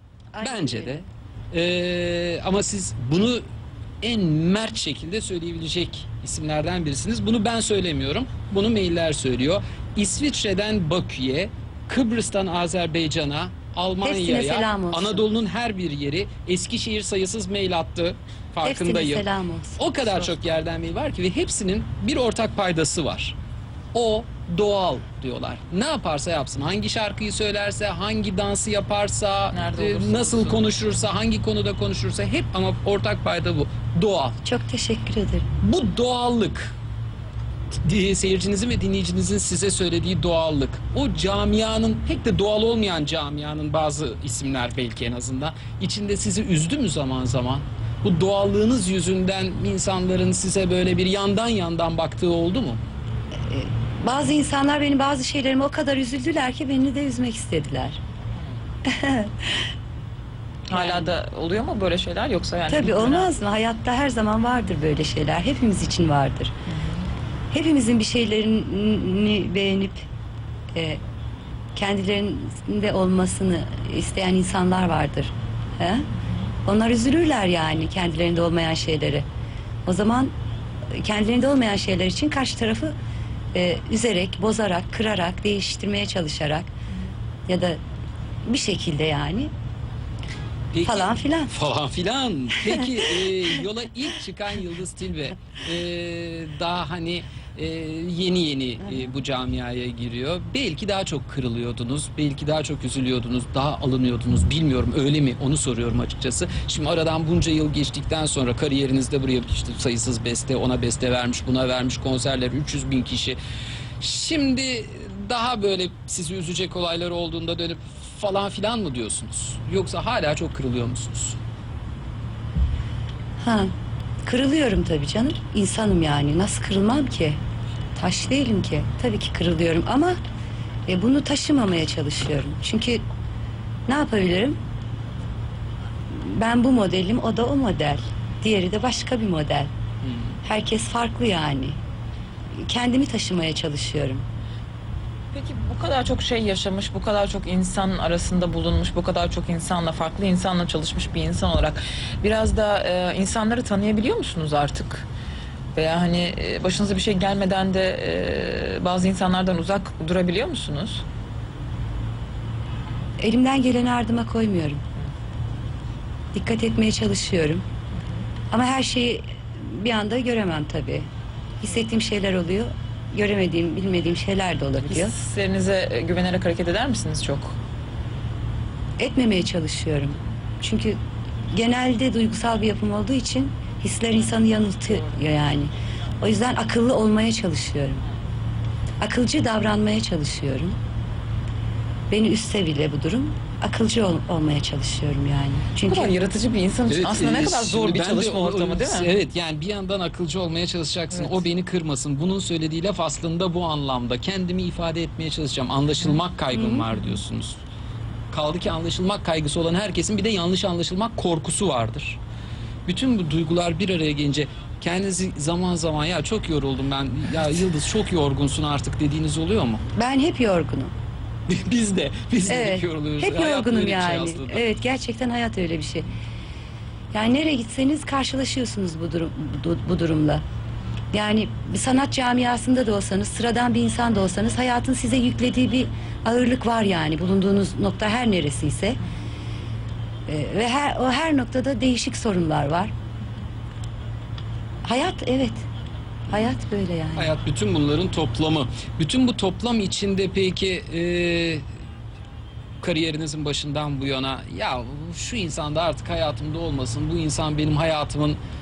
Aynen Bence de. Ee, ama siz bunu en mert şekilde söyleyebilecek isimlerden birisiniz. Bunu ben söylemiyorum. Bunu mailler söylüyor. İsviçre'den Bakü'ye, Kıbrıs'tan Azerbaycan'a, Almanya'ya. Anadolu'nun her bir yeri, Eskişehir sayısız mail attı. Farkındayım. O kadar çok yerden mail var ki ve hepsinin bir ortak paydası var. O doğal diyorlar. Ne yaparsa yapsın, hangi şarkıyı söylerse, hangi dansı yaparsa, Nerede e, olursa nasıl olsun. konuşursa, hangi konuda konuşursa hep ama ortak payda bu. Doğal. Çok teşekkür ederim. Bu doğallık seyircinizin ve dinleyicinizin size söylediği doğallık. O camianın pek de doğal olmayan camianın bazı isimler belki en azından içinde sizi üzdü mü zaman zaman? Bu doğallığınız yüzünden insanların size böyle bir yandan yandan baktığı oldu mu? Bazı insanlar benim bazı şeylerime o kadar üzüldüler ki beni de üzmek istediler. Hala da oluyor mu böyle şeyler yoksa yani? Tabii olmaz mı? Hayatta her zaman vardır böyle şeyler. Hepimiz için vardır. Hepimizin bir şeylerini beğenip e, kendilerinde olmasını isteyen insanlar vardır. He? Onlar üzülürler yani kendilerinde olmayan şeyleri. O zaman kendilerinde olmayan şeyler için karşı tarafı e, üzerek, bozarak, kırarak, değiştirmeye çalışarak ya da bir şekilde yani Peki- falan filan. Falan filan. Peki e, yola ilk çıkan Yıldız Tilbe e, daha hani e, yeni yeni e, bu camiaya giriyor. Belki daha çok kırılıyordunuz, belki daha çok üzülüyordunuz, daha alınıyordunuz. Bilmiyorum öyle mi? Onu soruyorum açıkçası. Şimdi aradan bunca yıl geçtikten sonra kariyerinizde buraya işte sayısız beste, ona beste vermiş, buna vermiş konserler 300 bin kişi. Şimdi daha böyle sizi üzecek olaylar olduğunda dönüp falan filan mı diyorsunuz? Yoksa hala çok kırılıyor musunuz? Ha, kırılıyorum tabii canım. İnsanım yani. Nasıl kırılmam ki? Taş değilim ki. Tabii ki kırılıyorum ama e, bunu taşımamaya çalışıyorum. Çünkü ne yapabilirim? Ben bu modelim, o da o model. Diğeri de başka bir model. Herkes farklı yani. Kendimi taşımaya çalışıyorum. Peki bu kadar çok şey yaşamış, bu kadar çok insan arasında bulunmuş, bu kadar çok insanla, farklı insanla çalışmış bir insan olarak biraz da e, insanları tanıyabiliyor musunuz artık? Veya hani e, başınıza bir şey gelmeden de e, bazı insanlardan uzak durabiliyor musunuz? Elimden geleni ardıma koymuyorum. Dikkat etmeye çalışıyorum. Ama her şeyi bir anda göremem tabii. Hissettiğim şeyler oluyor. Göremediğim, bilmediğim şeyler de olabiliyor. Hislerinize e, güvenerek hareket eder misiniz çok? Etmemeye çalışıyorum. Çünkü genelde duygusal bir yapım olduğu için hisler insanı yanıltıyor yani. O yüzden akıllı olmaya çalışıyorum. Akılcı davranmaya çalışıyorum. Beni üstse bile bu durum akılcı ol- olmaya çalışıyorum yani. Bu Çünkü kadar yaratıcı bir insan için aslında ne e, kadar zor şimdi bir ben de çalışma o- ortamı değil mi? Evet yani bir yandan akılcı olmaya çalışacaksın. Evet. O beni kırmasın. Bunun söylediği laf aslında bu anlamda. Kendimi ifade etmeye çalışacağım. Anlaşılmak kaygım var diyorsunuz. Kaldı ki anlaşılmak kaygısı olan herkesin bir de yanlış anlaşılmak korkusu vardır. Bütün bu duygular bir araya gelince kendinizi zaman zaman ya çok yoruldum ben ya Yıldız çok yorgunsun artık dediğiniz oluyor mu? ben hep yorgunum. biz de biz de Evet. hep yoruluyoruz. Hep Hayat yorgunum böyle bir şey yani. aslında. evet gerçekten hayat öyle bir şey. Yani nereye gitseniz karşılaşıyorsunuz bu durum bu, bu durumla. Yani bir sanat camiasında da olsanız, sıradan bir insan da olsanız hayatın size yüklediği bir ağırlık var yani bulunduğunuz nokta her neresiyse. Ee, ve her o her noktada değişik sorunlar var. Hayat evet. Hayat böyle yani. Hayat bütün bunların toplamı. Bütün bu toplam içinde peki e, kariyerinizin başından bu yana ya şu insan da artık hayatımda olmasın. Bu insan benim hayatımın